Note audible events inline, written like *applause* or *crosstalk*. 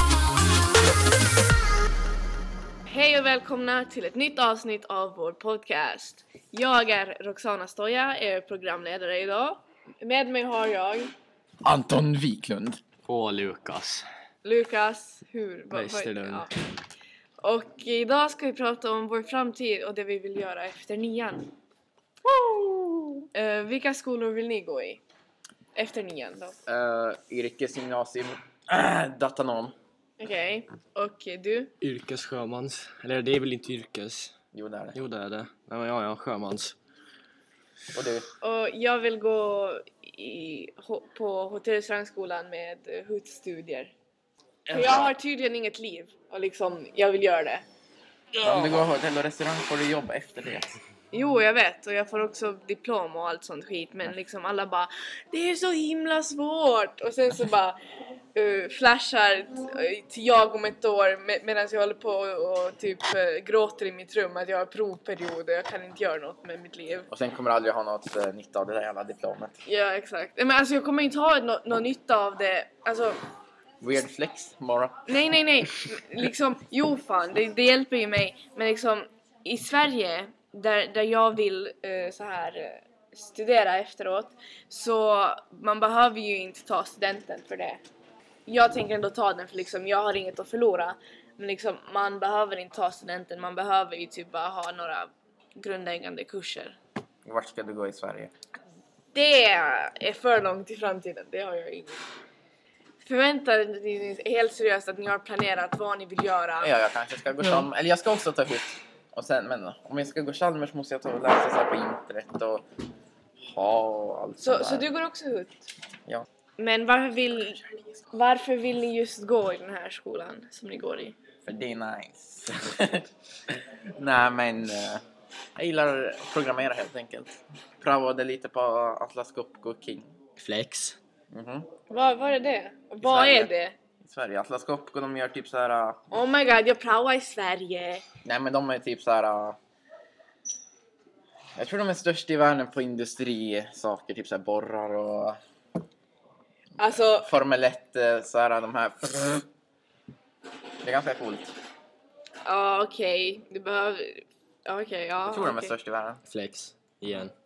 Hej och välkomna till ett nytt avsnitt av vår podcast. Jag är Roxana Stoja, er programledare idag. Med mig har jag Anton Wiklund. Åh Lukas. Lukas, hur? vad- vad- Westerlund. Och idag ska vi prata om vår framtid och det vi vill göra efter nian. Eh, vilka skolor vill ni gå i? Efter nian då. Eh, yrkesgymnasium. Äh, Datanom. Okej, och du? Yrkessjömans. Eller det är väl inte yrkes? Jo, det är det. Jo det är det. Nej men ja, ja, sjömans. Och du? Och jag vill gå i, ho- på hotell och restaurangskolan med eh, HUT-studier. För jag har tydligen inget liv och liksom, jag vill göra det. Om du går hotell och restaurang får du jobb efter det. Jo, jag vet och jag får också diplom och allt sånt skit men liksom alla bara Det är så himla svårt! Och sen så bara eh, flashar t- till jag om ett år med, medan jag håller på och, och typ eh, gråter i mitt rum att jag har provperiod och jag kan inte göra något med mitt liv. Och sen kommer du aldrig ha något eh, nytta av det där jävla diplomet. Ja, exakt. Men alltså jag kommer inte ha nå- någon nytta av det. Alltså Weird flex bara. Nej, nej, nej. Liksom, jo fan, det, det hjälper ju mig. Men liksom, i Sverige, där, där jag vill eh, så här eh, studera efteråt, så man behöver ju inte ta studenten för det. Jag tänker ändå ta den för liksom, jag har inget att förlora. Men liksom, man behöver inte ta studenten, man behöver ju typ bara ha några grundläggande kurser. Vart ska du gå i Sverige? Det är för långt i framtiden, det har jag ingen. Förväntar ni er helt seriöst att ni har planerat vad ni vill göra? Ja, jag kanske ska gå Chalmers. Eller jag ska också ta hut. Och sen, men om jag ska gå Chalmers måste jag ta och läsa så här på internet och ha och allt Så, sånt så där. du går också HUT? Ja. Men varför vill, varför vill ni just gå i den här skolan som ni går i? För det är nice. *laughs* Nej men eh, jag gillar att programmera helt enkelt. Prövade lite på Atlas Copco King. Flex. Mhm. Vad, vad är det? Vad Sverige. är det? I Sverige. Atlas Copco de gör typ så här. eh, Oh my god, jag praoar i Sverige! nej men de är typ så här. eh, jag tror de är störst i världen på industrisaker, typ så här borrar och Alltså, Formel 1, eh, så här de här. Det är ganska coolt. ja okej, du behöver... ja, Okej, ja. Jag tror de är Ah, okej. störst i världen. Flex. Igen.